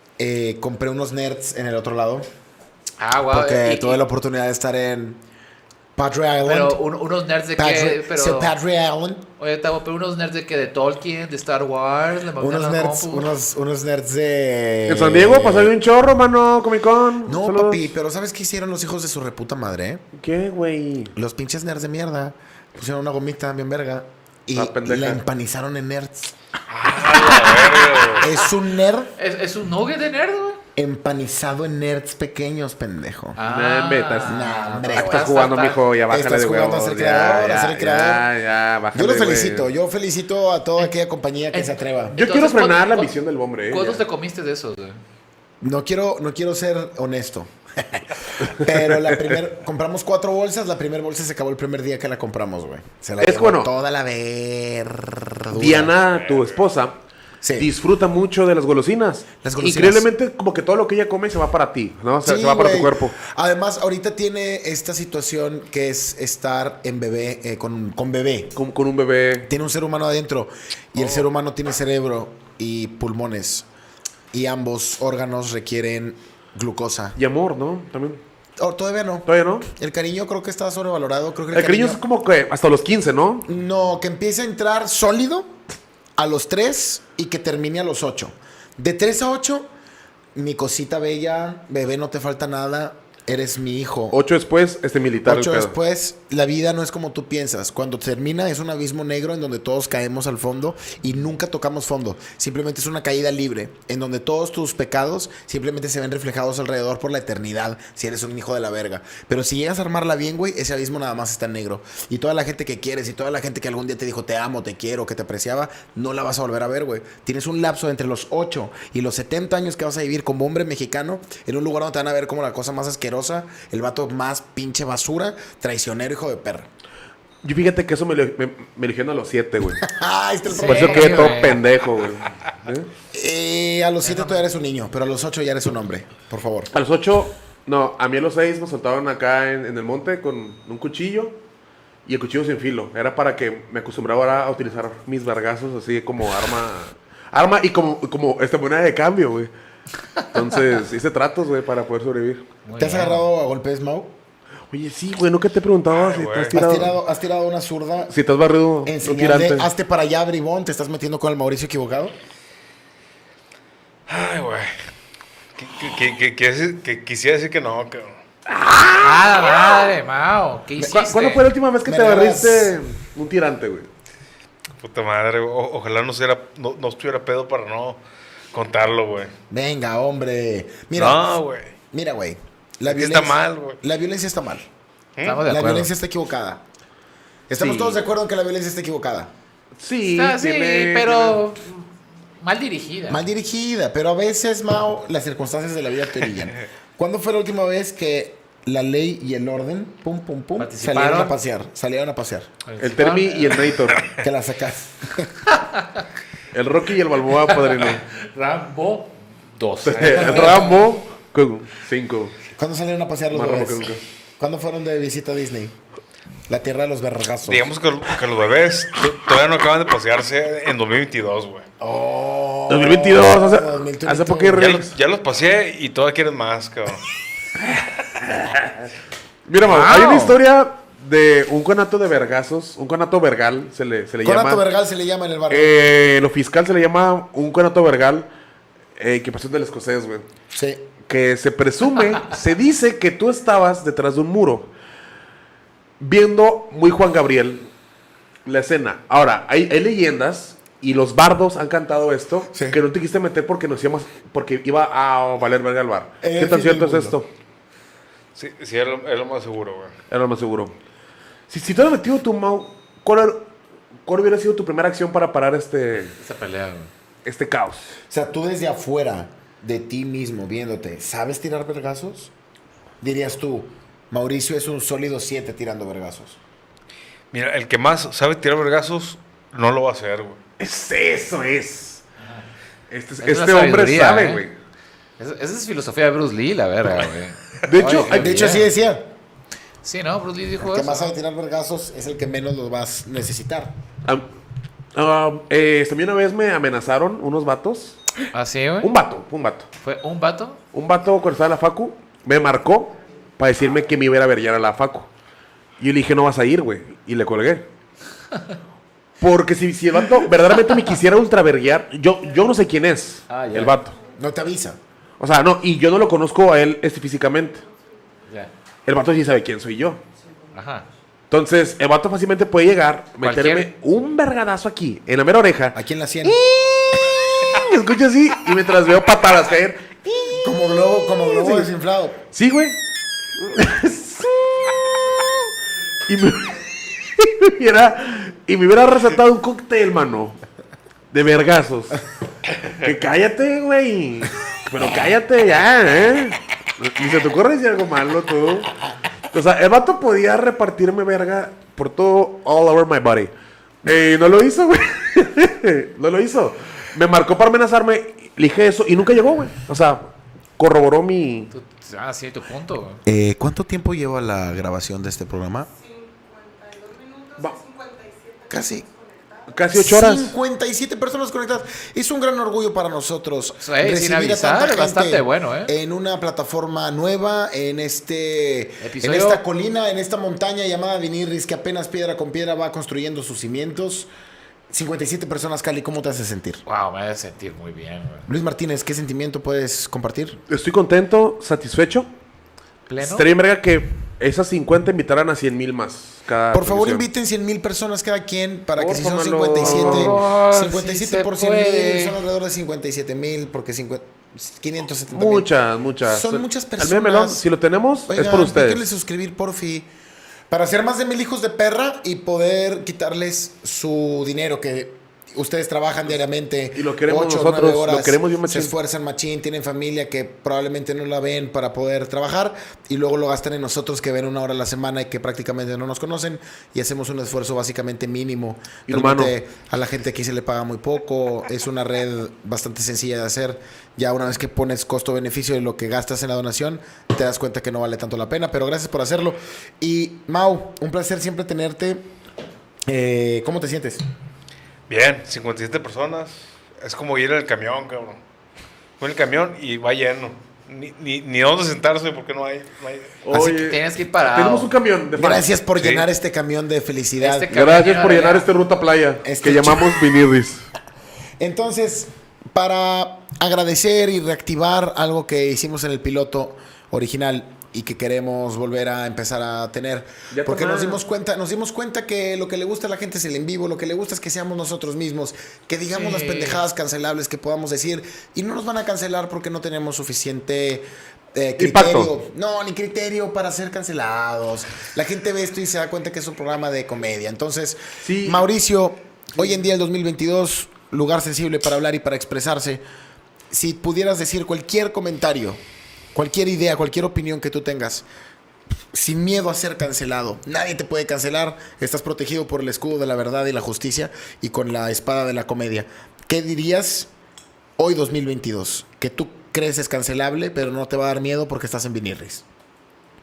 eh, compré unos nerds en el otro lado. Ah, guau. Porque y- tuve y- la oportunidad de estar en Padre Island. Pero un- unos nerds de Padre, que... Pero... sí, Padre Island. Oye, Tavo, pero unos nerds de que de Tolkien, de Star Wars, la mamá de Unos la nerds, compu. unos, unos nerds de. En San Diego pasó un chorro, mano, Comic eh, Con. No, Saludos. papi, pero ¿sabes qué hicieron los hijos de su reputa madre? eh? ¿Qué, güey? Los pinches nerds de mierda pusieron una gomita bien verga y Ah, pendeja. la empanizaron en nerds. A la verga, güey. Es un nerd ¿Es, es un nugget de nerd, güey. empanizado en nerds pequeños, pendejo. Nah, hombre, estás- nah, hombre, estás Ah, no, Estás está- jugando, está- mijo, ya bájale Estás de jugando huevos. a ser ya, creador, ya, a ser creador. ya, ya, bájale, Yo los güey. felicito, yo felicito a toda aquella compañía que se atreva. Yo Entonces, quiero frenar la ¿cuánto- cuánto- ambición del hombre, eh, ¿Cuántos ya. te comiste de esos, güey? No quiero, no quiero ser honesto. Pero la primera, compramos cuatro bolsas, la primera bolsa se acabó el primer día que la compramos, güey. Se la Es llevó bueno. toda la verdura. Diana, tu esposa, Sí. disfruta mucho de las golosinas. Las golosinas. Increíblemente, como que todo lo que ella come se va para ti, ¿no? Se, Sí, se va para tu güey. cuerpo. Además, ahorita tiene esta situación que es estar en bebé, eh, con, con bebé. Con, con un bebé. Tiene un ser humano adentro y el Oh. ser humano tiene cerebro y pulmones. Y ambos órganos requieren glucosa. Y amor, ¿no? También. Oh, todavía no. ¿Todavía no? El cariño creo que está sobrevalorado. Creo que El, cariño es como que hasta los 15, ¿no? No, que empiece a entrar sólido a los 3 y que termine a los 8. De 3 a 8, mi cosita bella, bebé, no te falta nada, eres mi hijo. Ocho después, este militar. el Ocho pedo. después, la vida no es como tú piensas. Cuando termina es un abismo negro en donde todos caemos al fondo y nunca tocamos fondo. Simplemente es una caída libre, en donde todos tus pecados simplemente se ven reflejados alrededor por la eternidad, si eres un hijo de la verga. Pero si llegas a armarla bien, güey, ese abismo nada más está en negro. Y toda la gente que quieres y toda la gente que algún día te dijo te amo, te quiero, que te apreciaba, no la vas a volver a ver, güey. Tienes un lapso entre los 8 y los 70 años que vas a vivir como hombre mexicano en un lugar donde te van a ver como la cosa más asquerosa, el vato más pinche basura, traicionero, hijo de perra. Yo fíjate que eso me, lo- me, me eligieron a los 7, güey. Ah, este es el Sí. Por problema. eso quedé todo güey. pendejo, güey. ¿Eh? Eh, a los 7 todavía eres un niño, pero a los 8 ya eres un hombre, por favor. A los 8, no, a mí a los 6 me soltaron acá en, en el monte con un cuchillo y el cuchillo sin filo. Era para que me acostumbrara ahora a utilizar mis vergazos así como arma. Arma y como, como este, moneda de cambio, güey. Entonces hice tratos, güey, para poder sobrevivir. Muy ¿Te has bien. agarrado a golpes, Mau? Oye, sí, güey, nunca te he preguntado si güey. te has ¿Has ¿Has tirado. tirado, has tirado una zurda? Si te has barrido En un señal de, tirante. hazte para allá, bribón, te estás metiendo con el Mauricio equivocado. Ay, güey. Que, que- que- que- que ese- que quisiera decir que no, cabrón. ¡Ah, la madre, Mao! ¿Qué ¿Cu- hiciste? ¿Cuándo fue la última vez que Me te regalas- barriste un tirante, güey? Puta madre, güey. O- ojalá no, sea, no, no estuviera pedo para no contarlo, güey. Venga, hombre. Mira, No, güey. mira, güey. La Es que está violencia- mal, güey. La violencia está mal. Estamos de La acuerdo. violencia está equivocada. Estamos Sí. todos de acuerdo en que la violencia está equivocada. Sí, Ah, sí, tiene- pero mal dirigida. Mal dirigida, pero a veces, Mao, las circunstancias de la vida te orillan. ¿Cuándo fue la última vez que la ley y el orden, pum, pum, pum, Participaron. salieron a pasear? Salieron a pasear. El Termi y el Nator. Que la sacas. El Rocky y el Balboa, padrino. Rambo 2. Pues, eh, el Rambo, 5. ¿Cuándo salieron a pasear los Más raro bebés? que nunca. ¿Cuándo fueron de visita a Disney? La tierra de los vergazos. Digamos que, que los bebés to- todavía no acaban de pasearse en 2022, güey. Oh, 2022, hace, 2022. hace poco que Ya re- los, ya los paseé y todavía quieren más, cabrón. Mira, Mau, Wow. hay una historia de un conato de vergazos, un conato vergal, se le, se le Conato llama. Vergal se le llama en el barrio. Eh, lo fiscal se le llama un conato vergal eh, que pasó del escocés, güey. sí. que se presume, se dice que tú estabas detrás de un muro viendo muy Juan Gabriel la escena. Ahora, hay, hay leyendas y los bardos han cantado esto Sí. que no te quisiste meter porque nos íbamos, porque iba a valer verga el bar. El ¿Qué fin tan del cierto es mundo. esto? Sí, sí es, lo, es lo más seguro, güey. Era lo más seguro. Si, si tú hubieras metido tu Mau, ¿cuál, era- cuál hubiera sido tu primera acción para parar este, Esa pelea, güey. este caos? O sea, tú desde afuera de ti mismo viéndote, ¿sabes tirar vergazos? Dirías tú, Mauricio es un sólido 7 tirando vergazos. Mira, el que más sabe tirar vergazos no lo va a hacer, güey. Es- eso es. Este, una este hombre sabiduría, sabe, ¿eh? güey. Esa, esa es filosofía de Bruce Lee, la verga, güey. De hecho, Ay, De hecho, bien. así decía. Sí, ¿no? Bruce Lee dijo El que eso. más sabe tirar vergazos es el que menos los vas a necesitar. Am- am, eh, también una vez me amenazaron unos vatos. Ah, sí, güey. Un vato, un vato. Fue un vato. Un vato cuando estaba en la facu me marcó para decirme que me iba a ir a verguiar a la facu. Y yo le dije, no vas a ir, güey. Y le colgué. Porque si, si el vato verdaderamente me quisiera ultraverguear, yo, yo no sé quién es Ah, ya. el vato. No te avisa. O sea, no, y yo no lo conozco a él este, físicamente. Ya. El vato sí sabe quién soy yo. Ajá. Entonces, el vato fácilmente puede llegar, meterme Cualquier- un vergadazo aquí, en la mera oreja. Aquí en la 100. assim, Me escucho así y mientras veo patadas caer. Como globo, como globo Sí. desinflado. Sí, güey. y me, y me hubiera, y me hubiera resaltado un cóctel, mano. De vergazos. Que cállate, güey. Pero cállate ya, ¿eh? Ni se te ocurre decir algo malo, tú. O sea, el vato podía repartirme verga por todo, all over my body. Eh, no lo hizo, güey. no lo hizo. Me marcó para amenazarme, le dije eso y nunca llegó, güey. O sea, corroboró mi... Tú- ah, sí, tu punto, güey. Eh, ¿Cuánto tiempo lleva la grabación de este programa? 52 Va. minutos y 57 Casi. Casi ocho horas. 57 personas conectadas. Es un gran orgullo para nosotros Sí, sin avisar, bastante bueno, ¿eh? en una plataforma nueva, en este Episodio- en esta colina, en esta montaña llamada Vinirris que apenas piedra con piedra va construyendo sus cimientos. 57 personas, Cali, ¿cómo te hace sentir? Wow, me hace sentir muy bien, güey. Luis Martínez, ¿qué sentimiento puedes compartir? Estoy contento, satisfecho. ¿Pleno? Estaría en verga que esas 50 invitaran a 100 mil más. Cada Por favor, transmisión. inviten 100 mil personas cada quien para Oh, que si son Pórfamelo. 57, Por favor, 57 si por Ah, se 100 mil puede. son alrededor de 57 mil, porque 50, 570 mil. Muchas, muchas. Son muchas Al mero personas. melón, si lo tenemos, es Oigan, por píquenle ustedes. suscribir, porfi. Para ser más de mil hijos de perra y poder quitarles su dinero que ustedes trabajan diariamente. Y lo queremos ocho, nosotros, nueve lo queremos bien Se machín. esfuerzan machín, tienen familia que probablemente no la ven para poder trabajar y luego lo gastan en nosotros que ven una hora a la semana y que prácticamente no nos conocen y hacemos un esfuerzo básicamente mínimo. Inhumano. Realmente a la gente aquí se le paga muy poco, es una red bastante sencilla de hacer. Ya una vez que pones costo-beneficio de lo que gastas en la donación, te das cuenta que no vale tanto la pena, pero gracias por hacerlo. Y Mau, un placer siempre tenerte. Eh, ¿Cómo te sientes? Bien, 57 personas. Es como ir en el camión, cabrón. Fue en el camión y va lleno. Ni, ni, ni dónde sentarse porque no hay. no hay- Así que tienes que ir parado. Tenemos un camión de fans. Gracias por Sí. llenar este camión de felicidad. Este camión Gracias por llena de llenar verga. esta ruta playa Este que chico. llamamos Vinidis. Entonces, para agradecer y reactivar algo que hicimos en el piloto original y que queremos volver a empezar a tener, Ya porque nos tomaron. dimos cuenta, nos dimos cuenta que lo que le gusta a la gente es el en vivo, lo que le gusta es que seamos nosotros mismos, que digamos Sí. las pendejadas cancelables que podamos decir y no nos van a cancelar porque no tenemos suficiente eh, criterio, Impacto. no, ni criterio para ser cancelados. La gente ve esto y se da cuenta que es un programa de comedia. Entonces, Sí. Mauricio, hoy en día el 2022, lugar sensible para hablar y para expresarse. Si pudieras decir cualquier comentario, cualquier idea, cualquier opinión que tú tengas, sin miedo a ser cancelado, nadie te puede cancelar, estás protegido por el escudo de la verdad y la justicia y con la espada de la comedia. ¿Qué dirías hoy 2022? Que tú crees es cancelable, pero no te va a dar miedo porque estás en vinirris.